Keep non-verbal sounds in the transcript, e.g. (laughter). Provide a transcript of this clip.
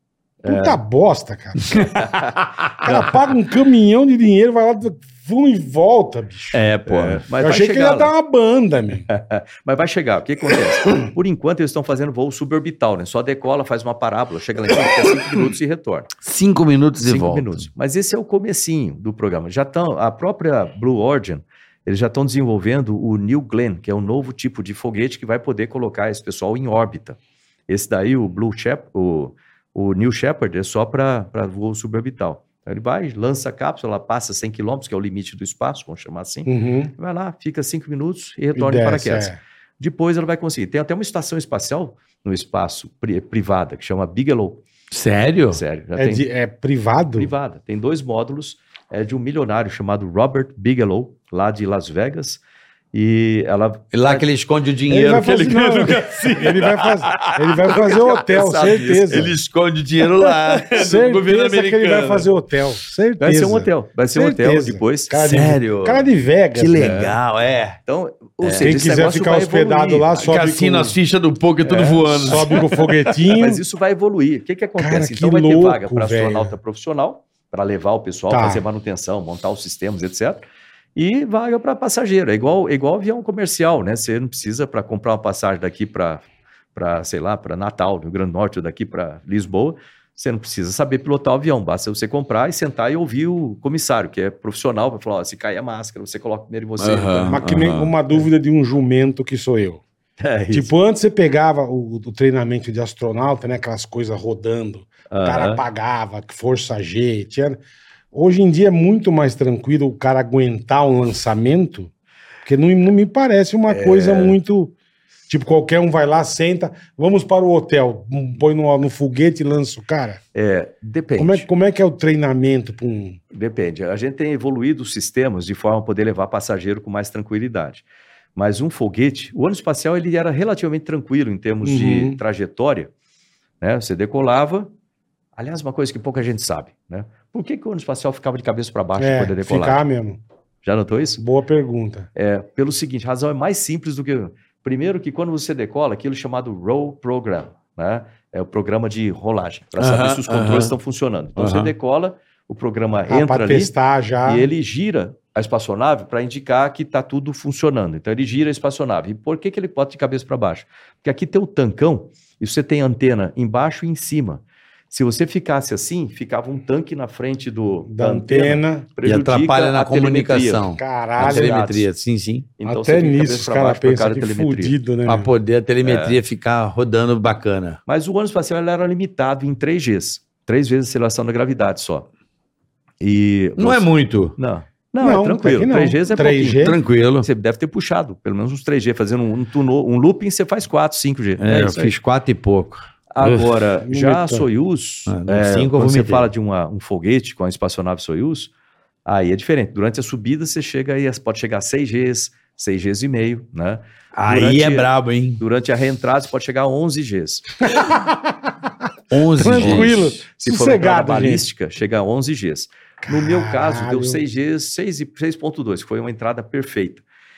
Puta É. bosta, (laughs) cara. o cara paga um caminhão de dinheiro, vai lá, vum e volta, bicho. É, pô. É, eu mas vai achei que ele chegar ia lá. É. dar uma banda, meu. Mas vai chegar. O que acontece? Por enquanto, eles estão fazendo voo suborbital, né? Só decola, faz uma parábola, chega lá em cima, fica cinco minutos e retorna. Cinco minutos e Cinco volta. minutos. Mas esse é o comecinho do programa. Já estão, a própria Blue Origin, eles já estão desenvolvendo o New Glenn, que é um novo tipo de foguete que vai poder colocar esse pessoal em órbita. Esse daí, o Blue Shep, o, o New Shepard, é só para voo suborbital. Então ele vai, lança a cápsula, ela passa 100 km, que é o limite do espaço, vamos chamar assim. Uhum. Vai lá, fica cinco minutos e E retorna em desce, paraquedas. é. Depois ela vai conseguir. Tem até uma estação espacial no espaço pri- privada, que chama Bigelow. Sério? Sério, já É, tem de- é privado? privada. Tem dois módulos é, de um milionário chamado Robert Bigelow, lá de Las Vegas. E ela. Lá que ele esconde o Ele dinheiro. vai fazer, ele, não, ele vai fazer, ele vai fazer (laughs) hotel, pensava nisso. certeza. ele esconde o dinheiro (laughs) lá. do governo Certeza americano. que ele vai fazer hotel. Certeza. Vai ser um hotel. Vai ser um hotel Certeza. depois. Cara de- Sério? Cara de Vegas. Que né? legal, é. Então, ou seja, Quem esse quiser negócio ficar vai hospedado evoluir. lá, sobe Cassino, com, É. as fichas do poker, tudo voando. sobe com o foguetinho. Mas isso vai evoluir. O que, que acontece? Cara, que então vai louco, ter vaga para velho. astronauta profissional, para levar o pessoal, Tá. fazer manutenção, montar os sistemas, etc. E vaga para passageiro. É igual, é igual avião comercial, né? Você não precisa para comprar uma passagem daqui para, para, sei lá, para Natal, Rio Grande do Norte, ou daqui para Lisboa. Você não precisa saber pilotar o avião, basta você comprar e sentar e ouvir o comissário, que é profissional, vai falar: ó, se cair a máscara, você coloca primeiro em você. Aham. Mas que nem Aham. uma dúvida de um jumento que sou eu. É isso. Tipo, antes você pegava o, o treinamento de astronauta, né? Aquelas coisas rodando. O cara Aham. pagava, força G. Tinha... Hoje em dia é muito mais tranquilo o cara aguentar um lançamento, porque não, não me parece uma É. coisa muito. Tipo, qualquer um vai lá, senta, vamos para o hotel, um- põe no, no foguete e lança o cara. É, depende. Como é, como é que é o treinamento para um. Depende. A gente tem evoluído os sistemas de forma a poder levar passageiro com mais tranquilidade. Mas um foguete, o ônibus espacial ele era relativamente tranquilo em termos Uhum. de trajetória. Né? Você decolava. Aliás, uma coisa que pouca gente sabe, né? Por que, que o ônibus espacial ficava de cabeça para baixo É, quando ele decolava? ficar mesmo? Já notou isso? Boa pergunta. Pelo seguinte, a razão é mais simples do que. Primeiro, que quando você decola, aquilo é chamado roll program, né? É o programa de rolagem, para saber Aham, se os aham. controles estão funcionando. Então você Aham. decola, o programa Ah, entra para ali. testar já. E ele gira a espaçonave para indicar que está tudo funcionando. Então ele gira a espaçonave. E por que, que ele bota de cabeça para baixo? Porque aqui tem o tancão e você tem antena embaixo e em cima. Se você ficasse assim, ficava um tanque na frente do, Da antena. E prejudica atrapalha na a telemetria. comunicação. A Caralho. telemetria, sim, sim. Então Até você fica nisso os para caras baixo por pensam que causa da telemetria. Ah, fudido, né? Pra meu? poder a telemetria ficar rodando bacana. Mas o ônibus espacial ele era limitado em 3Gs. Três vezes a aceleração da gravidade só. E, Não é muito. Não. Não, Não, é até que tranquilo. não. 3Gs é 3G. pouquinho. Tranquilo. (laughs) Você deve ter puxado, pelo menos uns 3G, fazendo um, um, tuno- um looping, você faz 4, 5G. É, eu isso aí. fiz quatro e pouco. (laughs) Agora, Uf, já a vomitou. Soyuz, Ah, no é, cinco eu quando você vomitei. fala de uma- um foguete com a espaçonave Soyuz, aí é diferente. Durante a subida, você chega aí, pode chegar a 6 Gs, 6 Gs e meio, né? Aí Durante- é brabo, hein? Durante a reentrada, você pode chegar a 11 Gs. 11 Tranquilo. dias. Se for entrar na Sossegado, gente. balística, chega a 11 Gs. No meu caso, Caralho. deu 6 Gs, 6 e 6.2, que foi uma entrada perfeita.